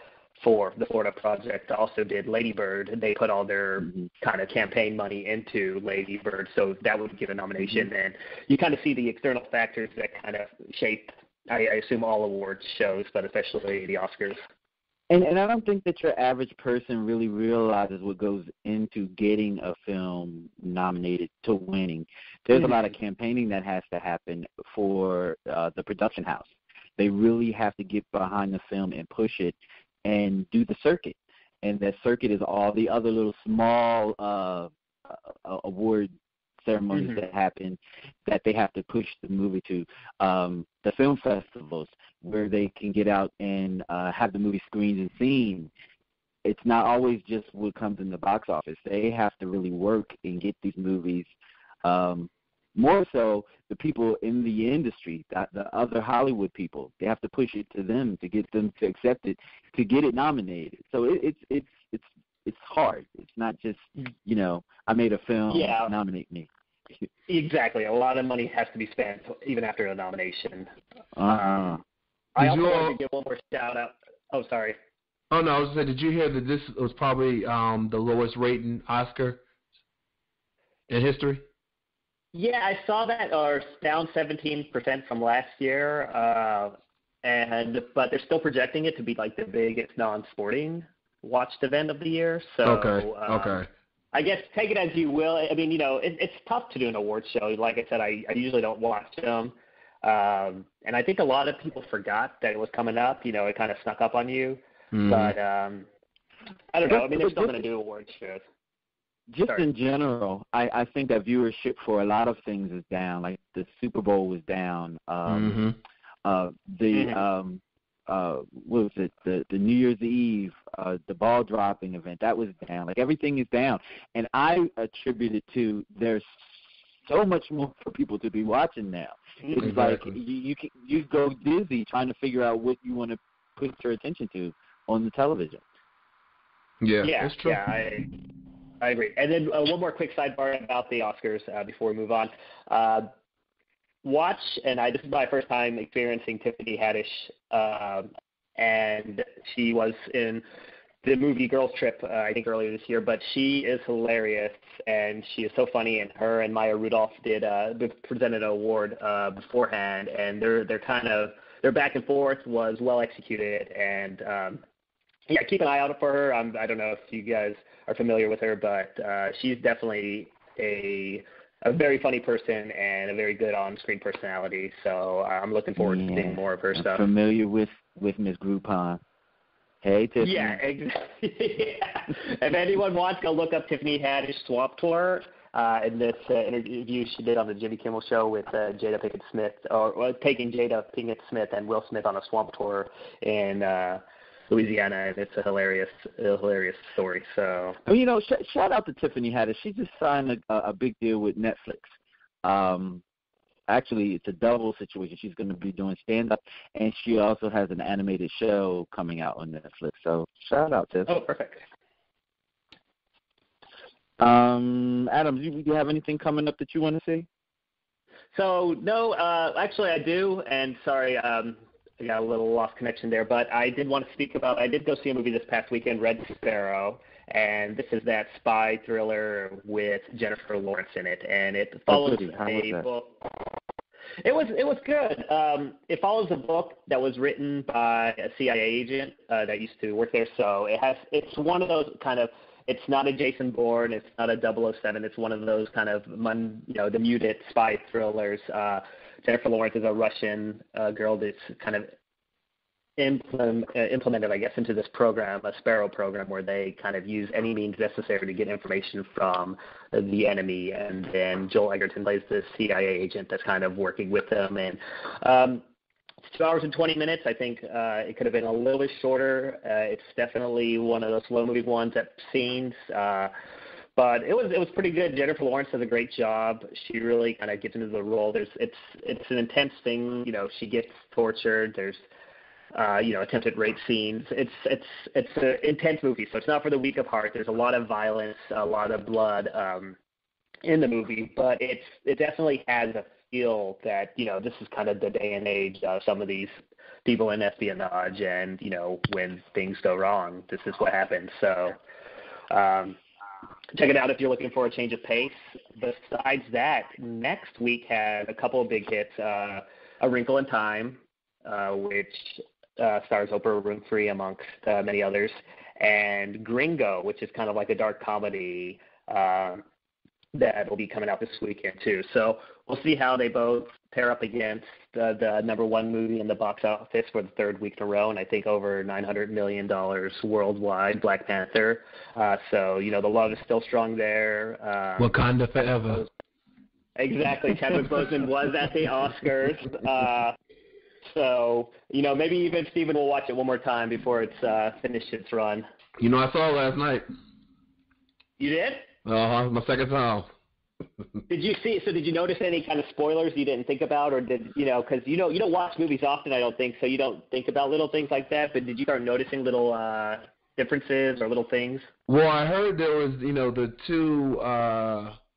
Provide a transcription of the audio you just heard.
for the Florida Project, also did Lady Bird, they put all their mm-hmm. kind of campaign money into Lady Bird, so that would give a nomination. Mm-hmm. And you kind of see the external factors that kind of shape, I, I assume, all awards shows, but especially the Oscars. And and I don't think that your average person really realizes what goes into getting a film nominated to winning. There's a lot of mm-hmm. campaigning that has to happen for uh, the production house. They really have to get behind the film and push it and do the circuit. And that circuit is all the other little small uh, uh, award ceremonies Mhm. that happen that they have to push the movie to. Um, the film festivals where they can get out and uh, have the movie screened and seen. It's not always just what comes in the box office. They have to really work and get these movies. Um, more so, the people in the industry, the, the other Hollywood people, they have to push it to them to get them to accept it, to get it nominated. So it, it's it's it's it's hard. It's not just you know I made a film, Yeah. nominate me. Exactly. A lot of money has to be spent even after a nomination. Uh-huh. I Did also you all- wanted to give one more shout out. Oh, sorry. Oh no, I was saying, did you hear that this was probably um, the lowest rating Oscar in history? Yeah, I saw that are down 17% from last year, uh, and but they're still projecting it to be like the biggest non-sporting watched event of the year. So okay. um, okay. I guess take it as you will. I mean, you know, it, it's tough to do an awards show. Like I said, I, I usually don't watch them, um, and I think a lot of people forgot that it was coming up. You know, it kind of snuck up on you. Mhm. But um, I don't know. I mean, they're still going to do awards shows. Just Sorry. in general, I, I think that viewership for a lot of things is down. Like the Super Bowl was down. Um, Mhm. uh, the Mhm. um, uh, what was it? The the New Year's Eve, uh, the ball dropping event that was down. Like everything is down, and I attribute it to there's so much more for people to be watching now. It's Exactly. like you you can, you go dizzy trying to figure out what you want to put your attention to on the television. Yeah, yeah, that's true. Yeah, I I agree. And then uh, one more quick sidebar about the Oscars uh, before we move on. Uh, watch, and I this is my first time experiencing Tiffany Haddish, um, and she was in the movie Girls Trip, uh, I think earlier this year. But she is hilarious, and she is so funny. And her and Maya Rudolph did uh, presented an award uh, beforehand, and they're they're kind of their back and forth was well executed, and um, yeah, keep an eye out for her. I'm, I don't know if you guys are familiar with her, but uh, she's definitely a a very funny person and a very good on-screen personality. So uh, I'm looking forward to seeing more of her I'm stuff. familiar with with Miss Groupon. Hey, Tiffany. Yeah, exactly. yeah. If anyone wants, go look up Tiffany Haddish Swamp Tour. Uh, in this uh, interview she did on the Jimmy Kimmel Show with uh, Jada Pinkett Smith, or well, taking Jada Pinkett Smith and Will Smith on a swamp tour in uh, Louisiana, and it's a hilarious, a hilarious story. So Oh, you know, sh- shout out to Tiffany Haddish. She just signed a, a big deal with Netflix. Um, actually, it's a double situation. She's going to be doing stand up, and she also has an animated show coming out on Netflix. So shout out, Tiff. oh, perfect. Um, Adam, do you, do you have anything coming up that you want to see? So no, uh, actually I do, and sorry, um, I got a little lost connection there, but I did want to speak about. I did go see a movie this past weekend, Red Sparrow, and this is that spy thriller with Jennifer Lawrence in it, and it follows. A book. It was it was good. Um, it follows a book that was written by a CIA agent uh, that used to work there. So it has it's one of those kind of it's not a Jason Bourne, it's not a 007. It's one of those kind of mun, you know the muted spy thrillers. Uh, Jennifer Lawrence is a Russian uh, girl that's kind of implement, uh, implemented, I guess, into this program, a Sparrow program, where they kind of use any means necessary to get information from the enemy. And then Joel Edgerton plays the CIA agent that's kind of working with them. And um, it's two hours and 20 minutes. I think uh, it could have been a little bit shorter. Uh, it's definitely one of those slow-moving ones at scenes. Uh, but it was it was pretty good. Jennifer Lawrence does a great job. She really kind of gets into the role. There's it's it's an intense thing. You know, she gets tortured. There's uh, you know, attempted rape scenes. It's it's it's an intense movie, so it's not for the weak of heart. There's a lot of violence, a lot of blood um, in the movie, but it's it definitely has a feel that you know this is kind of the day and age of some of these people in espionage, and you know when things go wrong, this is what happens. So. Um, check it out if you're looking for a change of pace. Besides that, next week has a couple of big hits. Uh, a Wrinkle in Time, uh, which uh, stars Oprah Winfrey amongst uh, many others, and Gringo, which is kind of like a dark comedy uh, that will be coming out this weekend too. So we'll see how they both pair up against uh, the number one movie in the box office for the third week in a row, and I think over nine hundred million dollars worldwide. Black Panther. Uh, so you know the love is still strong there. Um, Wakanda forever. Exactly. Chadwick Boseman was at the Oscars. Uh, so, you know, maybe even Steven will watch it one more time before it's uh, finished its run. You know, I saw it last night. You did? Uh huh. My second time. Did you see? So, did you notice any kind of spoilers you didn't think about, or did you know? Because you know, you don't watch movies often, I don't think, so you don't think about little things like that. But did you start noticing little uh, differences or little things? Well, I heard there was, you know, the two. uh